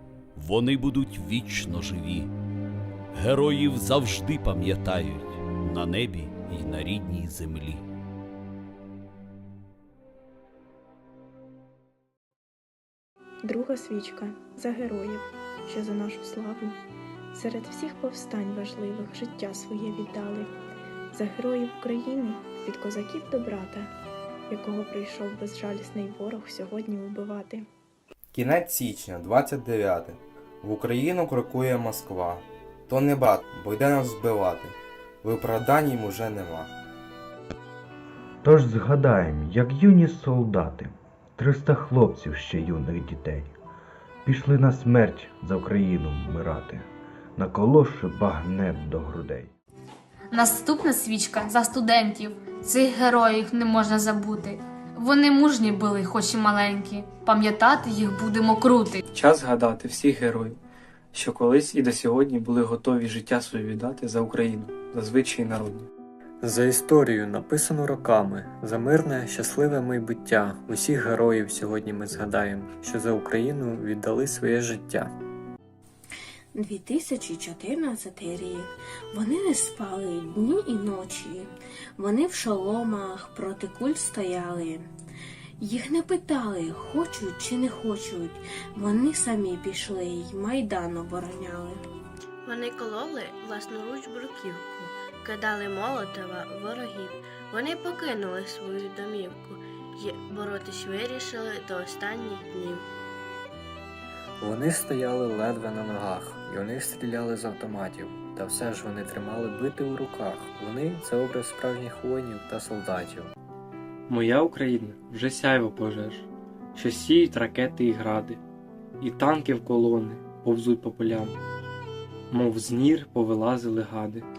вони будуть вічно живі. Героїв завжди пам'ятають на небі й на рідній землі. Друга свічка за героїв, що за нашу славу, серед всіх повстань важливих життя своє віддали, за героїв України від козаків до брата, якого прийшов безжалісний ворог сьогодні убивати. Кінець січня, 29. В Україну крокує Москва. То не брат, бо йде нас збивати. Виправдань їм уже нема. Тож згадаєм, як юні солдати, триста хлопців ще юних дітей, пішли на смерть за Україну вмирати, наколовши багнет до грудей. Наступна свічка за студентів. Цих героїв не можна забути. Вони мужні були, хоч і маленькі. Пам'ятати їх будемо крути. Час згадати всіх героїв, що колись і до сьогодні були готові життя своє віддати за Україну, за звичаї народні. За історію, написану роками, за мирне, щасливе майбуття усіх героїв сьогодні ми згадаємо, що за Україну віддали своє життя. 2014 рік. Вони не спали дні і ночі. Вони в шоломах проти куль стояли. Їх не питали, хочуть чи не хочуть. Вони самі пішли й майдан обороняли. Вони кололи власноруч бруківку, кидали молотова ворогів. Вони покинули свою домівку боротись вирішили до останніх днів. Вони стояли ледве на ногах, і вони стріляли з автоматів, та все ж вони тримали бити у руках. Вони це образ справжніх воїнів та солдатів. Моя Україна вже сяйво пожеж, що сіють ракети і гради, і танки в колони повзуть по полям, мов з нір повилазили гади.